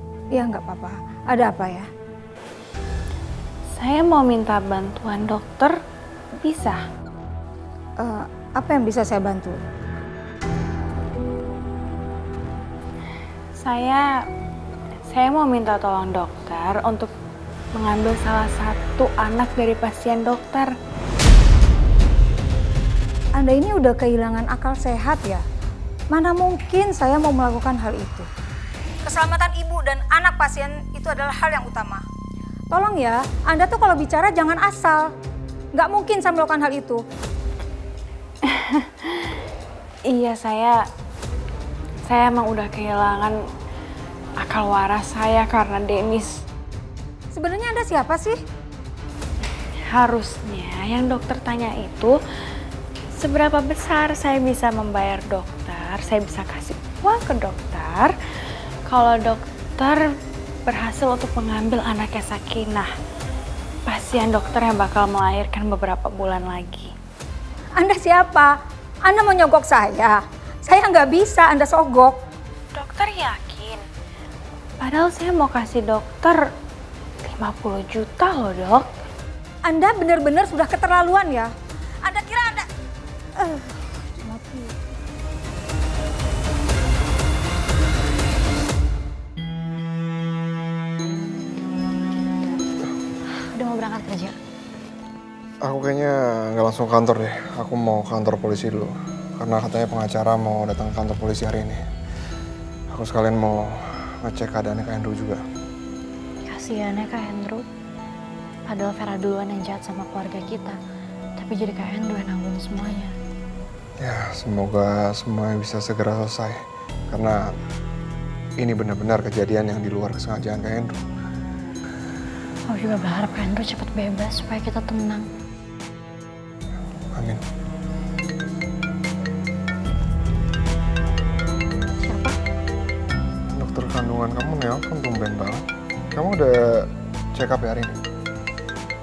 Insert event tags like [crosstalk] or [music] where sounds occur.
Iya nggak apa-apa. Ada apa ya? Saya mau minta bantuan dokter, bisa? Eh, apa yang bisa saya bantu? Saya saya mau minta tolong dokter untuk mengambil salah satu anak dari pasien dokter. Anda ini udah kehilangan akal sehat ya? Mana mungkin saya mau melakukan hal itu? Keselamatan ibu dan anak pasien itu adalah hal yang utama. Tolong ya, Anda tuh kalau bicara jangan asal. Nggak mungkin saya melakukan hal itu. [laughs] Iya, saya saya emang udah kehilangan akal waras saya karena Denis. Sebenarnya Anda siapa sih? Harusnya yang dokter tanya itu seberapa besar saya bisa membayar dokter, saya bisa kasih uang ke dokter kalau dokter berhasil untuk mengambil anaknya Sakinah. Pasien dokter yang bakal melahirkan beberapa bulan lagi. Anda siapa? Anda mau nyogok saya? Saya nggak bisa Anda sogok. Dokter yakin? Padahal saya mau kasih dokter 50 juta loh dok. Anda benar-benar sudah keterlaluan ya. Anda kira Anda... Uh, kerja? Aku kayaknya nggak langsung ke kantor deh. Aku mau ke kantor polisi dulu. Karena katanya pengacara mau datang ke kantor polisi hari ini. Aku sekalian mau ngecek keadaannya Kak Andrew juga. Kasiannya Kak Hendro. Padahal Vera duluan yang jahat sama keluarga kita. Tapi jadi Kak Hendro yang nanggung semuanya. Ya, semoga semuanya bisa segera selesai. Karena ini benar-benar kejadian yang di luar kesengajaan Kak Andrew. Aku juga berharap Hendro cepat bebas supaya kita tenang. Amin. Siapa? Dokter kandungan kamu nelpon tumben banget. Kamu udah check up ya hari ini?